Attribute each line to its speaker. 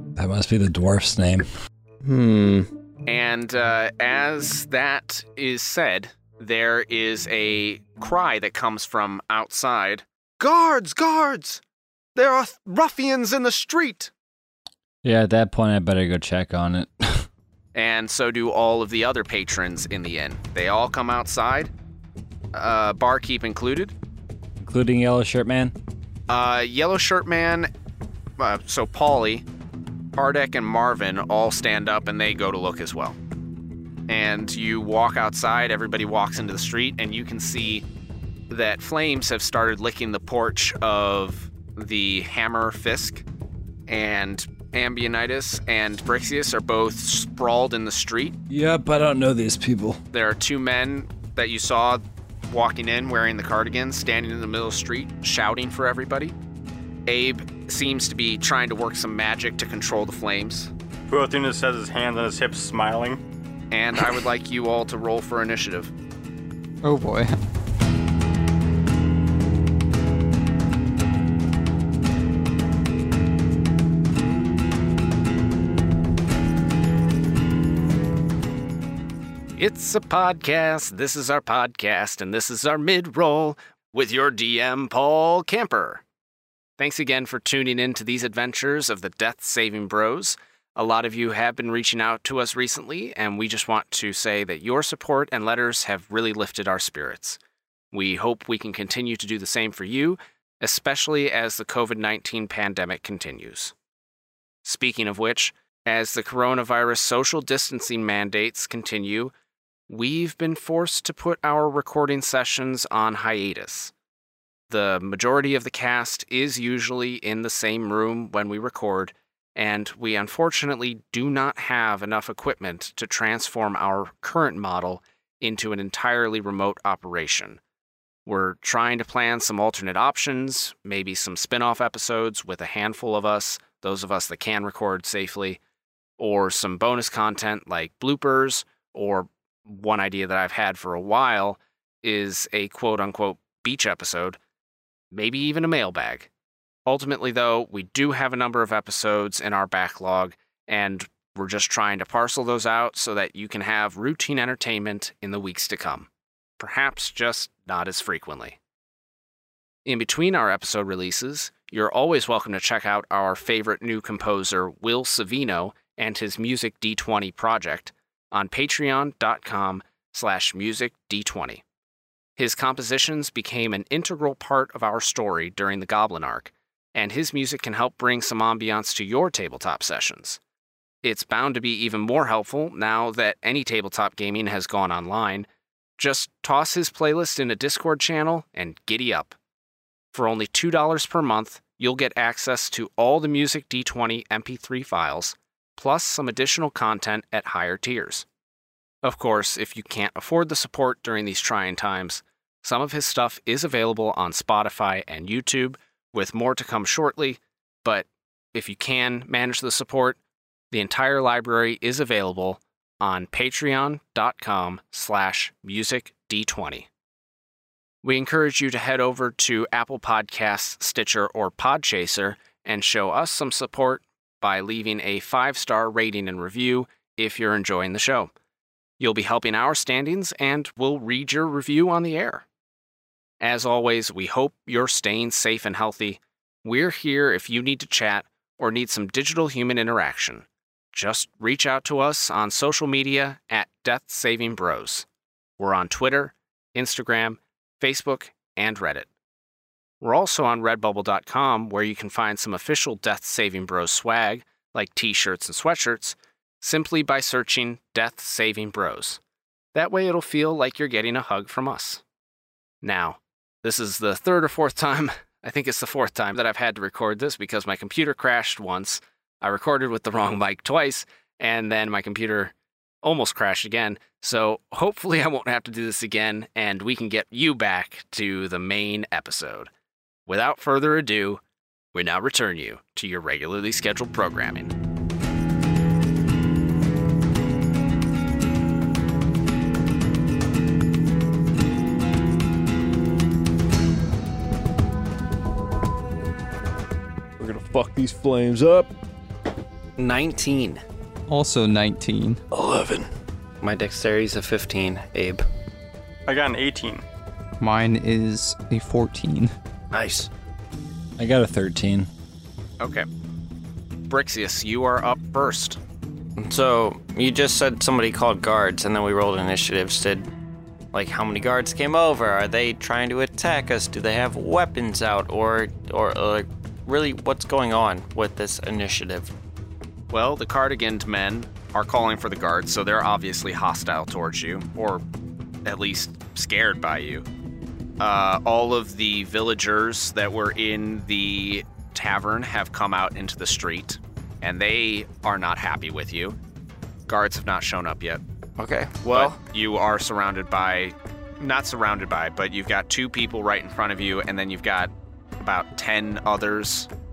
Speaker 1: That must be the dwarf's name.
Speaker 2: Hmm.
Speaker 3: And uh, as that is said, there is a cry that comes from outside Guards, guards! There are th- ruffians in the street!
Speaker 1: Yeah, at that point, I better go check on it.
Speaker 3: And so do all of the other patrons in the inn. They all come outside, uh, barkeep included.
Speaker 1: Including Yellow Shirt Man.
Speaker 3: Uh, Yellow Shirt Man, uh, so Polly, Hardek, and Marvin all stand up and they go to look as well. And you walk outside, everybody walks into the street, and you can see that flames have started licking the porch of the Hammer Fisk. And Ambionitis and Brixius are both sprawled in the street.
Speaker 1: Yep, I don't know these people.
Speaker 3: There are two men that you saw walking in wearing the cardigans, standing in the middle of the street, shouting for everybody. Abe seems to be trying to work some magic to control the flames.
Speaker 4: Protheanus has his hands on his hips, smiling.
Speaker 3: And I would like you all to roll for initiative.
Speaker 5: Oh boy.
Speaker 3: It's a podcast. This is our podcast, and this is our mid roll with your DM, Paul Camper. Thanks again for tuning in to these adventures of the Death Saving Bros. A lot of you have been reaching out to us recently, and we just want to say that your support and letters have really lifted our spirits. We hope we can continue to do the same for you, especially as the COVID 19 pandemic continues. Speaking of which, as the coronavirus social distancing mandates continue, we've been forced to put our recording sessions on hiatus. The majority of the cast is usually in the same room when we record, and we unfortunately do not have enough equipment to transform our current model into an entirely remote operation. We're trying to plan some alternate options, maybe some spin off episodes with a handful of us, those of us that can record safely, or some bonus content like bloopers or one idea that I've had for a while is a quote unquote beach episode, maybe even a mailbag. Ultimately, though, we do have a number of episodes in our backlog, and we're just trying to parcel those out so that you can have routine entertainment in the weeks to come. Perhaps just not as frequently. In between our episode releases, you're always welcome to check out our favorite new composer, Will Savino, and his Music D20 project on patreon.com slash music d20. His compositions became an integral part of our story during the Goblin arc, and his music can help bring some ambiance to your tabletop sessions. It's bound to be even more helpful now that any tabletop gaming has gone online. Just toss his playlist in a Discord channel and giddy up. For only $2 per month, you'll get access to all the Music D20 MP3 files, plus some additional content at higher tiers. Of course, if you can't afford the support during these trying times, some of his stuff is available on Spotify and YouTube, with more to come shortly. But if you can manage the support, the entire library is available on patreon.com slash musicd20. We encourage you to head over to Apple Podcasts, Stitcher, or Podchaser and show us some support by leaving a five star rating and review if you're enjoying the show. You'll be helping our standings, and we'll read your review on the air. As always, we hope you're staying safe and healthy. We're here if you need to chat or need some digital human interaction. Just reach out to us on social media at Death Saving Bros. We're on Twitter, Instagram, Facebook, and Reddit. We're also on redbubble.com where you can find some official Death Saving Bros swag, like t shirts and sweatshirts, simply by searching Death Saving Bros. That way it'll feel like you're getting a hug from us. Now, this is the third or fourth time, I think it's the fourth time that I've had to record this because my computer crashed once. I recorded with the wrong mic twice, and then my computer almost crashed again. So hopefully I won't have to do this again and we can get you back to the main episode. Without further ado, we now return you to your regularly scheduled programming.
Speaker 2: We're gonna fuck these flames up.
Speaker 6: 19.
Speaker 5: Also 19.
Speaker 2: Eleven.
Speaker 6: My dexterity's a 15, Abe.
Speaker 4: I got an 18.
Speaker 5: Mine is a 14.
Speaker 6: Nice.
Speaker 1: I got a 13.
Speaker 3: Okay. Brixius, you are up first.
Speaker 6: So, you just said somebody called guards, and then we rolled initiatives. Did, like, how many guards came over? Are they trying to attack us? Do they have weapons out? Or, or, or, like, really, what's going on with this initiative?
Speaker 3: Well, the cardiganed men are calling for the guards, so they're obviously hostile towards you, or at least scared by you. Uh, all of the villagers that were in the tavern have come out into the street, and they are not happy with you. Guards have not shown up yet.
Speaker 6: Okay, well,
Speaker 3: Well, you are surrounded by, not surrounded by, but you've got two people right in front of you, and then you've got about 10 others